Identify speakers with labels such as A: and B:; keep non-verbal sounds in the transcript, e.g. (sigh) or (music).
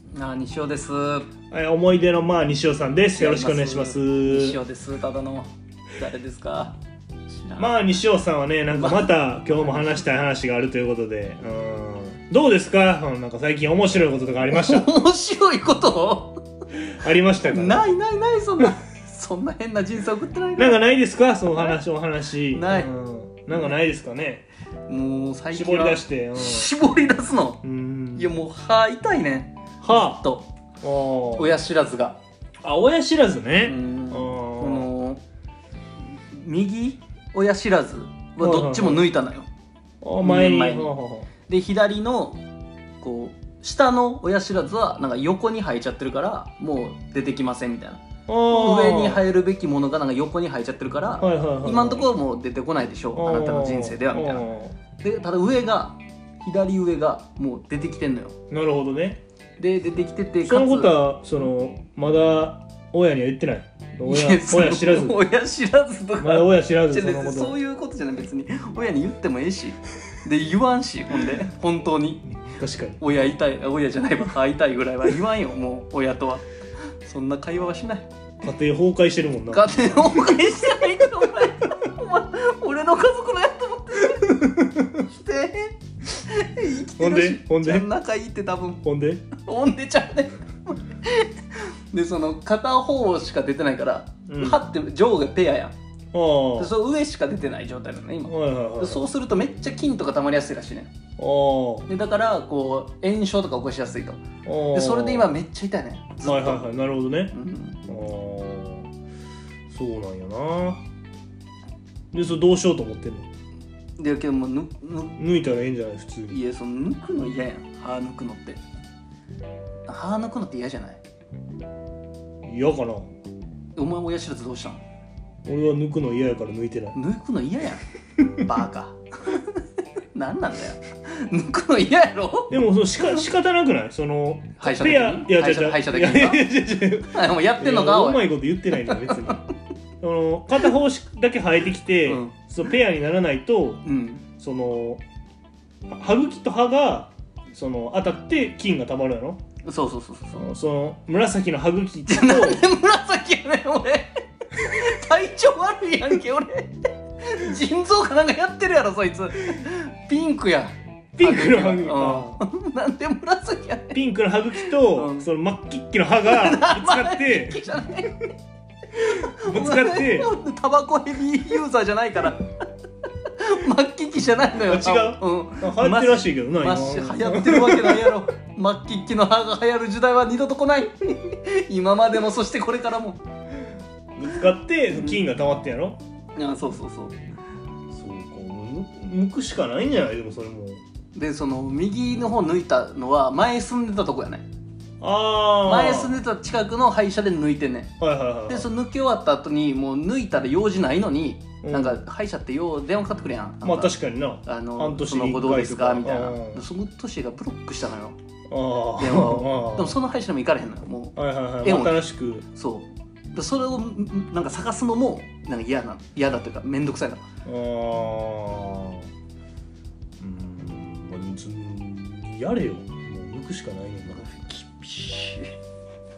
A: あ西尾です。
B: えー思い出のまあ西尾さんです。よろしくお願いします。
A: 西尾です。ただの誰ですか。
B: まあ西尾さんはねなんかまた今日も話したい話があるということで、うん、どうですかうんなんか最近面白いこととかありま
A: (laughs)
B: し
A: 面白いこと
B: たありましたか
A: ないないないそんなそんな変な人生送ってないか
B: なん
A: ら。
B: かないですかその話お話
A: ない
B: うん、なんかないですかね
A: もう最近
B: 絞
A: は
B: り出してう
A: 絞り出すの。
B: ん、うん
A: いやもう歯痛いね。
B: は
A: と
B: あお
A: 親知らずが。
B: あ親知らず
A: う
B: ね、
A: ん。
B: あ
A: こ
B: ー
A: の右親知らずはどっちも抜いたのよ。
B: あ前に
A: 前に
B: ほうほうほ
A: で左のこう下の親知らずはなんか横に生えちゃってるからもう出てきませんみたいな。
B: うあー
A: 上に入るべきものがなんか横に生えちゃってるから、
B: はいはいはい
A: 今のところもう出てこないでしょうあなたの人生ではみたいな
B: お
A: でただ上が左上がもう出てきてんのよ
B: ーなるほどね
A: で出てきてて
B: そのこと
A: か
B: はそのまだ親には言ってない
A: つ
B: 親
A: いやその
B: 親知らずま
A: 親知らずとか、
B: だ親知らず
A: じゃ
B: そ
A: 別
B: のこ
A: に
B: と
A: そういうことじゃない別に親に言ってもええしで言わんしほんで本当に
B: 確かに
A: 親痛いあ親じゃないわ歯痛いぐらいは言わんよもう親とはそんな会話はしない
B: 家庭崩壊してるもんな
A: 家庭を崩壊してないってお前お前俺の家族のやつ持ってるして生きてるし
B: ほんでほんで
A: じゃ仲いいって多分
B: ほんで
A: ほんでちゃうねでその片方しか出てないから、
B: うん
A: 歯って上下ペアや
B: ああ
A: んで
B: は
A: その上しか出てない状態なのね今
B: いはいはい
A: でそうするとめっちゃ菌とか溜まりやすいらしいね
B: あ
A: でだからこう炎症とか起こしやすいと
B: あああ
A: でそれで今めっちゃ痛いねずっと、
B: はいはいはいなるほどね
A: うん
B: ああそうなんやなでそれどうしようと思ってんの
A: でけどもうぬぬ
B: 抜いたらいいんじゃない普通に
A: いやその抜くの嫌やん歯抜くのって歯抜くのって嫌じゃない
B: 嫌かな
A: お前親知らずどうしたの
B: 俺は抜くの嫌やから抜いてない
A: 抜くの嫌や
B: (laughs)
A: んバカ (laughs) 何なんだよ抜くの嫌やろ
B: でもそのしか仕方なくないその
A: 歯医者的
B: ペア
A: に
B: いや違う
A: 歯医
B: 違う
A: 者歯医者的
B: いやいや
A: に
B: 違う違う
A: かもうやってんの
B: い
A: か
B: やう
A: お
B: ま
A: い
B: いこと言ってないんだよ別にその片方しだけ生えてきて、
A: うん
B: そうペアにならないと
A: うん
B: そのは歯茎と歯がその当たって菌がたまるやろ
A: そうそうそうそうそう
B: その紫の歯茎
A: (laughs)
B: と
A: なんで紫やねん俺体調悪いやんけ俺腎臓かなんかやってるやろそいつピンクや
B: ピンクの歯茎
A: う
B: か
A: んなんで紫やねん
B: ピンクの歯茎と、
A: うん
B: その末期期の歯がぶつか
A: (laughs)
B: って
A: じゃない
B: ぶつかって
A: お前タバコヘビーユーザーじゃないから末期期じゃないのよ
B: あ違う
A: う、うん、
B: 生えてるらしいけどな
A: マ
B: 今
A: ッシュ流行ってるわけないやろ末期期の歯が流行る時代は二度と来ない今までもそしてこれからも
B: ぶつかって菌がたまってんやろ
A: あそうそうそ
B: そ
A: う
B: うかむくしかないんじゃないでもそれも
A: でその右の方抜いたのは前住んでたとこやね
B: ああ
A: 前住んでた近くの歯医者で抜いてんねん
B: はいはいはい
A: でその抜き終わった後にもう抜いたら用事ないのに、
B: うん
A: なんか歯医者ってよう電話かかってくるやんなん
B: まあ確かになあ
A: あの
B: 半年
A: そ
B: に
A: の
B: 一回
A: 後
B: とか
A: どうですかみたいな
B: うん
A: その年がブロックしたのよ
B: あ
A: 電話を
B: (laughs) あ
A: でもその歯医者にも行かれへんのよも
B: はいはい
A: 絵
B: はい
A: も
B: 新しく
A: うそうでそれをんなんか探すのもなんか嫌な嫌だというか面倒くさいな
B: ああうんまあ別にやれよもう抜くしかないねんな
A: 厳しい